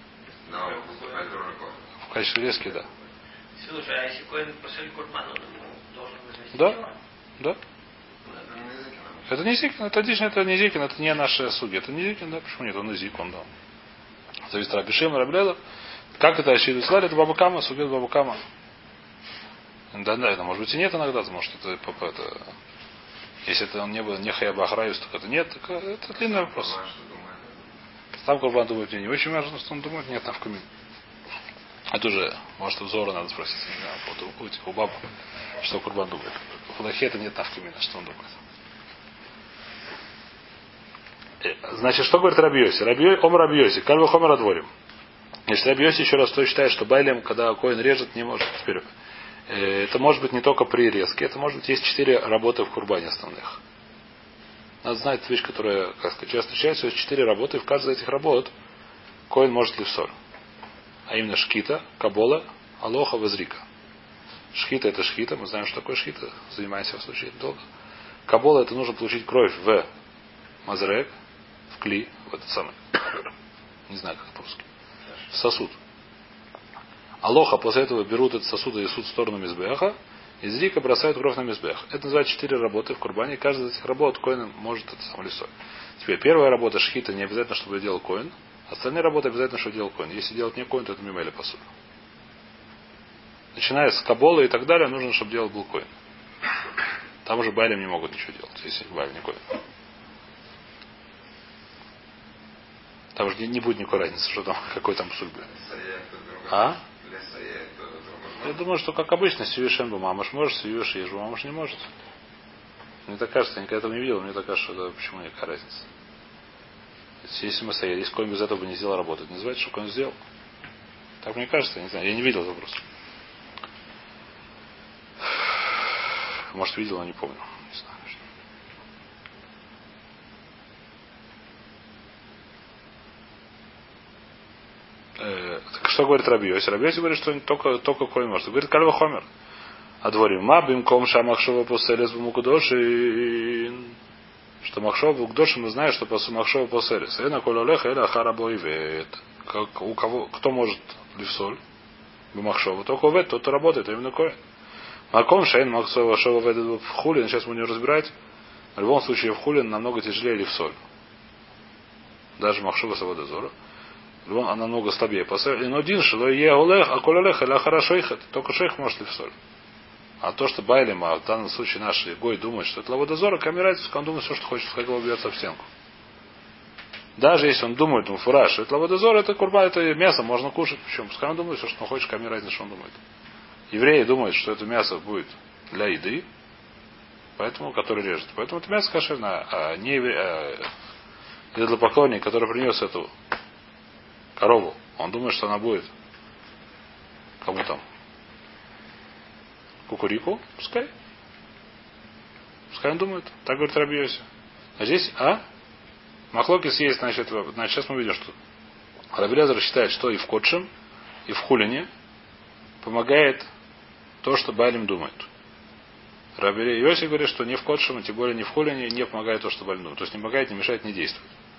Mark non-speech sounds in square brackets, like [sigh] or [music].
поступает роликом. В качестве резки, да. Слушай, а если коин после курбана, он должен вознести Да. Да? Это не язык, нам. Это не Зикин, это отлично, это не Зикин, это не наши судьи. Это не Зикин, да? Почему нет? Он и Зик, он да. Зависит от Рабишима, Раблеза. Как это Ашиду Слали? Это Бабакама, судья Бабакама. Да, да, это может быть и нет иногда, может это, это, это если это он не был не Хаябахраюс, так это нет, так это длинный вопрос. Сам Курбан думает, не очень важно, что он думает, нет, навками. Это уже, может, у Зора надо спросить, не знаю, вот у, у, у баб, что Курбан думает. У Лахи это нет навкамина, что он думает. Э, Значит, что говорит Рабиоси? Раби, ом Рабиоси, кальва хомер отворим. Если Рабиоси еще раз то считает, что Байлем, когда коин режет, не может. Теперь, э, это может быть не только при резке, это может быть есть четыре работы в курбане основных. Надо знать вещь, которая, как сказать, часто встречается, есть четыре работы, и в каждой из этих работ Коин может ли в соль. А именно шкита, кабола, алоха, возрика. Шхита это шхита, мы знаем, что такое шхита, занимаемся в случае долго. Кабола это нужно получить кровь в мазрек, в кли, в этот самый, [coughs] не знаю как по-русски, в сосуд. Алоха после этого берут этот сосуд и несут в сторону Мизбеха, и зрика бросают кровь на Мизбех. Это называется четыре работы в Курбане, каждая из этих работ коин может это сам лесой. Теперь первая работа шхита не обязательно, чтобы делал коин, остальные работы обязательно, чтобы делал коин. Если делать не коин, то это мимо или посуд. Начиная с Кабола и так далее, нужно, чтобы делал был коин. Там уже Байлем не могут ничего делать, если Байлем не коин. Там уже не, будет никакой разницы, что там, [laughs] какой там псуль. А? Я думаю, что как обычно, сьюиш энбу мамаш может, сьюиш ежу мамаш не может. Мне так кажется, я никогда этого не видел, мне так кажется, что это почему никакая разница. Если мы стояли, если коин без этого бы не сделал работу, это называется, что коин сделал. Так мне кажется, я не знаю, я не видел этого просто. Может, видел, но не помню. Не знаю. Э, так что говорит Рабиоси? Рабиоси говорит, что только, только Коин может. Говорит Кальва Хомер. А дворим ма бимком ша махшова поселес бумукудоши что махшова букдоши мы знаем, что после махшова поселес. Эна кололеха эля ахара бойвет. Как, у кого, кто может ливсоль? Бумахшова. Только вет, тот, работает, именно Коин. Маком Шейн Максова Шова в Хулин, сейчас мы не разбирать. В любом случае в Хулин намного тяжелее или в соль. Даже Махшова Савадазора. Она намного слабее. Но один шило е олех, а кололех, или ахара шейхет. Только шейх может ли в соль. А то, что Байлем, а в данном случае наш Гой думает, что это лаводозора, камерается, он думает все, что хочет, как его бьется в стенку. Даже если он думает, ну, фураж, это лаводозор, это курба, это мясо, можно кушать. Почему? Пускай он думает все, что он хочет, камерается, что он думает. Евреи думают, что это мясо будет для еды, поэтому, который режет. Поэтому это мясо кошерное, а не а, для поклонника, который принес эту корову. Он думает, что она будет кому там? Кукурику? Пускай. Пускай он думает. Так говорит Рабиоси. А здесь, а? Махлокис есть, значит, значит, сейчас мы видим, что Рабелезер считает, что и в Котшем, и в Хулине помогает то, что Байлим думает. Йоси говорит, что не в Котшем, тем более не в Холине, не помогает то, что Байлим думает. То есть не помогает, не мешает, не действует.